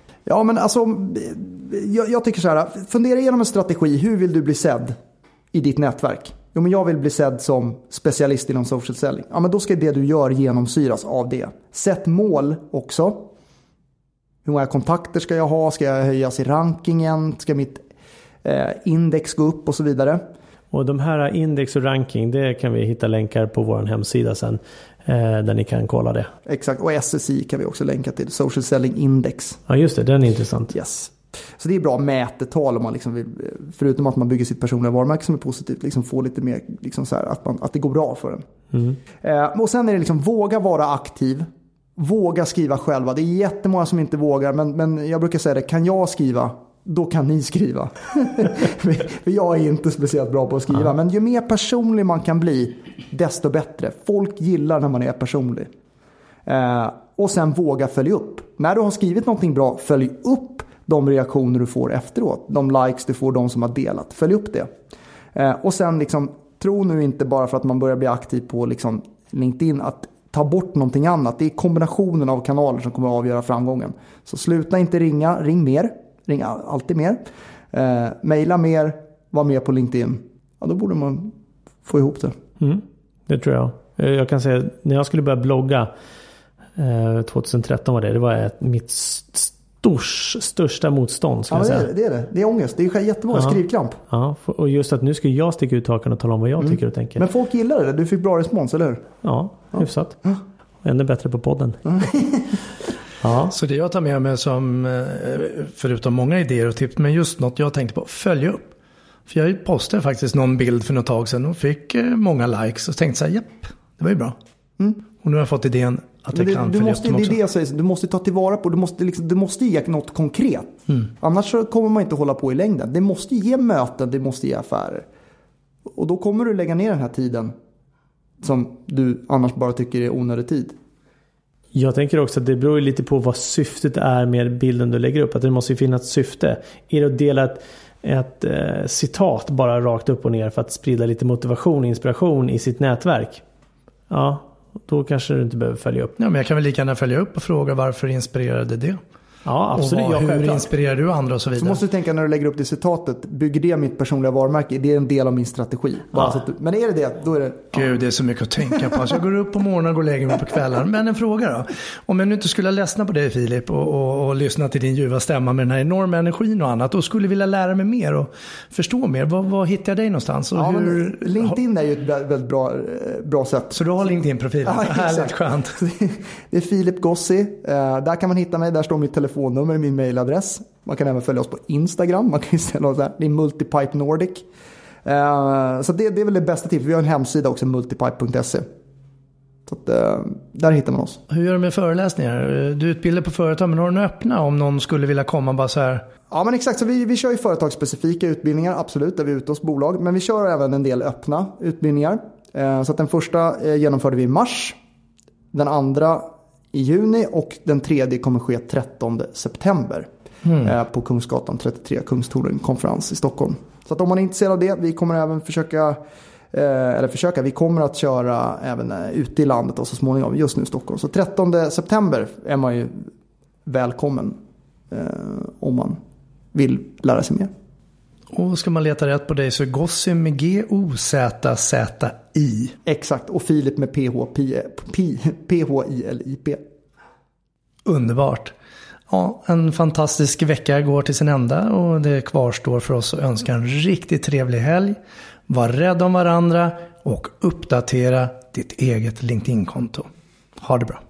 Ja, men alltså, jag, jag, tycker så här. Fundera igenom en strategi. Hur vill du bli sedd i ditt nätverk? Jo, men jag vill bli sedd som specialist inom social selling. Ja, men då ska det du gör genomsyras av det. Sätt mål också. Hur många kontakter ska jag ha? Ska jag höjas i rankingen? Ska mitt eh, index gå upp och så vidare? Och de här index och ranking, det kan vi hitta länkar på vår hemsida sen. Eh, där ni kan kolla det. Exakt, och SSI kan vi också länka till. Social Selling Index. Ja just det, den är intressant. Yes. Så det är bra mätetal om man liksom vill, förutom att man bygger sitt personliga varumärke som är positivt, liksom få lite mer, liksom här, att, man, att det går bra för en. Mm. Eh, och sen är det liksom våga vara aktiv. Våga skriva själva. Det är jättemånga som inte vågar, men, men jag brukar säga det, kan jag skriva, då kan ni skriva. För jag är inte speciellt bra på att skriva. Men ju mer personlig man kan bli, desto bättre. Folk gillar när man är personlig. Eh, och sen våga följa upp. När du har skrivit någonting bra, följ upp de reaktioner du får efteråt. De likes du får, de som har delat. Följ upp det. Eh, och sen liksom, tro nu inte bara för att man börjar bli aktiv på liksom LinkedIn att ta bort någonting annat. Det är kombinationen av kanaler som kommer att avgöra framgången. Så sluta inte ringa, ring mer. Ring alltid mer. Eh, maila mer, var med på LinkedIn. Ja, då borde man få ihop det. Mm, det tror jag. Eh, jag kan säga när jag skulle börja blogga eh, 2013 var det. Det var ett, mitt stors, största motstånd. Ja, det är det, det är det. Det är ångest. Det är jättemånga ja. skrivkramp. Ja, och just att nu ska jag sticka ut hakan och tala om vad jag mm. tycker och tänker. Men folk gillar det. Du fick bra respons, eller hur? Ja, hyfsat. Ja. Ännu bättre på podden. Ja. Så det jag tar med mig som, eh, förutom många idéer och tips, men just något jag tänkte på, följ upp. För jag postade faktiskt någon bild för något tag sedan och fick eh, många likes och tänkte så här, japp, det var ju bra. Mm. Och nu har jag fått idén att jag det, kan du måste. Det är det jag säger, du måste ta tillvara på, du måste, liksom, du måste ge något konkret. Mm. Annars kommer man inte hålla på i längden. Det måste ge möten, det måste ge affärer. Och då kommer du lägga ner den här tiden som du annars bara tycker är onödig tid. Jag tänker också att det beror lite på vad syftet är med bilden du lägger upp. Att det måste ju finnas ett syfte. Är det att dela ett, ett eh, citat bara rakt upp och ner för att sprida lite motivation och inspiration i sitt nätverk? Ja, då kanske du inte behöver följa upp. Ja, men jag kan väl lika gärna följa upp och fråga varför inspirerade det? Ja, absolut. Och vad, ja, hur inspirerar du andra och så Så vidare. måste du tänka när du lägger upp det citatet, bygger det mitt personliga varumärke? Det är en del av min strategi. Bara Ja. så att du, men är det det, då är det... Gud, det är så mycket att tänka på. Alltså, jag går upp på morgonen och går och lägger mig på kvällen. Men en fråga då. Om jag nu inte skulle ledsna på dig Filip och, och, och lyssna till din ljuva stämma med den här enorma energin och annat och skulle vilja lära mig mer och förstå mer. Var, var hittar jag dig någonstans? Och Ja, men hur, LinkedIn är ju ett vä- väldigt bra, eh, bra sätt. Så du har LinkedIn-profilen? Ja, Härligt skönt. Det är Filip Gossi. Eh, där kan man hitta mig. Där står mitt telefonnummer, min mailadress. Man kan även följa oss på Instagram. Man kan ställa oss där. Det är Multipipe Nordic. Eh, så det, det är väl det bästa tipset. Vi har en hemsida också, multipipe.se. Så att, eh, där hittar man oss. Hur gör du med föreläsningar? Du utbildar på företag, men har du några öppna om någon skulle vilja komma bara så här? Ja men exakt, så vi, vi kör ju företagsspecifika utbildningar, absolut, där vi är ute hos bolag. Men vi kör även en del öppna utbildningar. Eh, så den första genomförde vi i mars. Den andra i juni och den tredje kommer ske 13 september. Eh, på Kungsgatan 33, Kungstorden konferens i Stockholm. Så att om man är intresserad av det, vi kommer även försöka eh, eller försöka, vi kommer att köra även eh, ute i landet och så småningom, just nu i Stockholm. Så 13 september är man ju välkommen om man vill lära sig mer. Och ska man leta rätt på dig så är Gossi med G-O-Z-Z-I. Exakt, och Filip med PH, P- P- P-H-I-L-I-P. Underbart. Ja, en fantastisk vecka går till sin ända och det kvarstår för oss att önska en riktigt trevlig helg. Var rädd om varandra och uppdatera ditt eget LinkedIn-konto. Ha det bra.